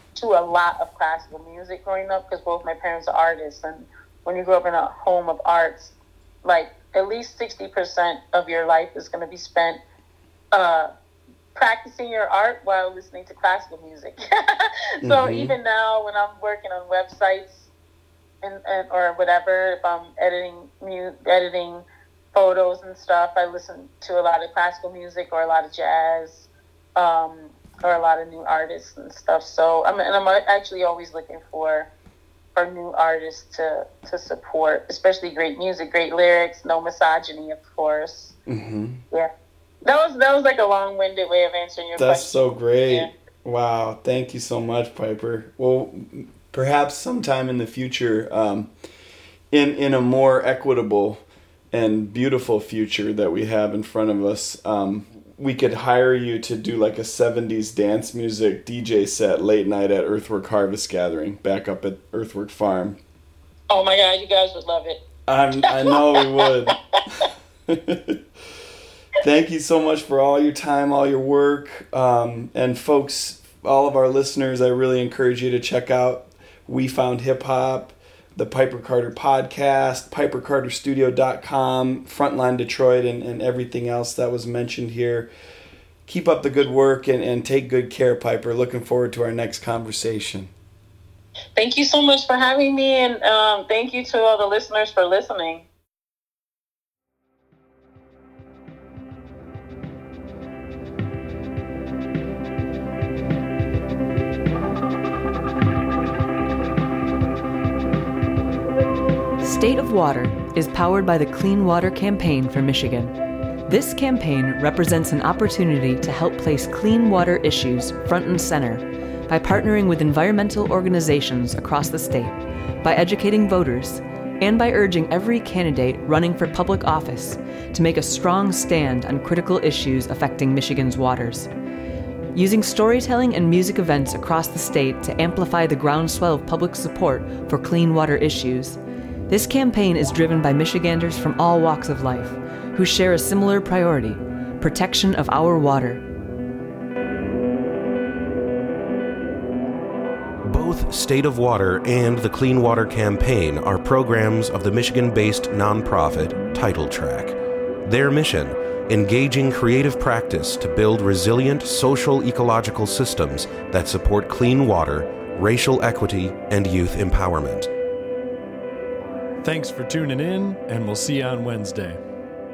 to a lot of classical music growing up because both my parents are artists. And when you grow up in a home of arts, like at least 60% of your life is going to be spent uh, practicing your art while listening to classical music. so mm-hmm. even now, when I'm working on websites, and, and or whatever. If I'm editing mu- editing photos and stuff, I listen to a lot of classical music or a lot of jazz, um, or a lot of new artists and stuff. So I'm and I'm actually always looking for for new artists to to support, especially great music, great lyrics, no misogyny, of course. Mm-hmm. Yeah, that was that was like a long winded way of answering your question. That's question. so great. Yeah. Wow. Thank you so much, Piper. Well, perhaps sometime in the future, um, in in a more equitable and beautiful future that we have in front of us, um, we could hire you to do like a 70s dance music DJ set late night at Earthwork Harvest Gathering back up at Earthwork Farm. Oh my god, you guys would love it. I'm, I know we would. Thank you so much for all your time, all your work. Um, and folks, all of our listeners, I really encourage you to check out We Found Hip Hop, the Piper Carter podcast, pipercarterstudio.com, Frontline Detroit, and, and everything else that was mentioned here. Keep up the good work and, and take good care, Piper. Looking forward to our next conversation. Thank you so much for having me, and um, thank you to all the listeners for listening. State of Water is powered by the Clean Water Campaign for Michigan. This campaign represents an opportunity to help place clean water issues front and center by partnering with environmental organizations across the state, by educating voters, and by urging every candidate running for public office to make a strong stand on critical issues affecting Michigan's waters. Using storytelling and music events across the state to amplify the groundswell of public support for clean water issues, this campaign is driven by Michiganders from all walks of life who share a similar priority protection of our water. Both State of Water and the Clean Water Campaign are programs of the Michigan based nonprofit Title Track. Their mission engaging creative practice to build resilient social ecological systems that support clean water, racial equity, and youth empowerment. Thanks for tuning in, and we'll see you on Wednesday.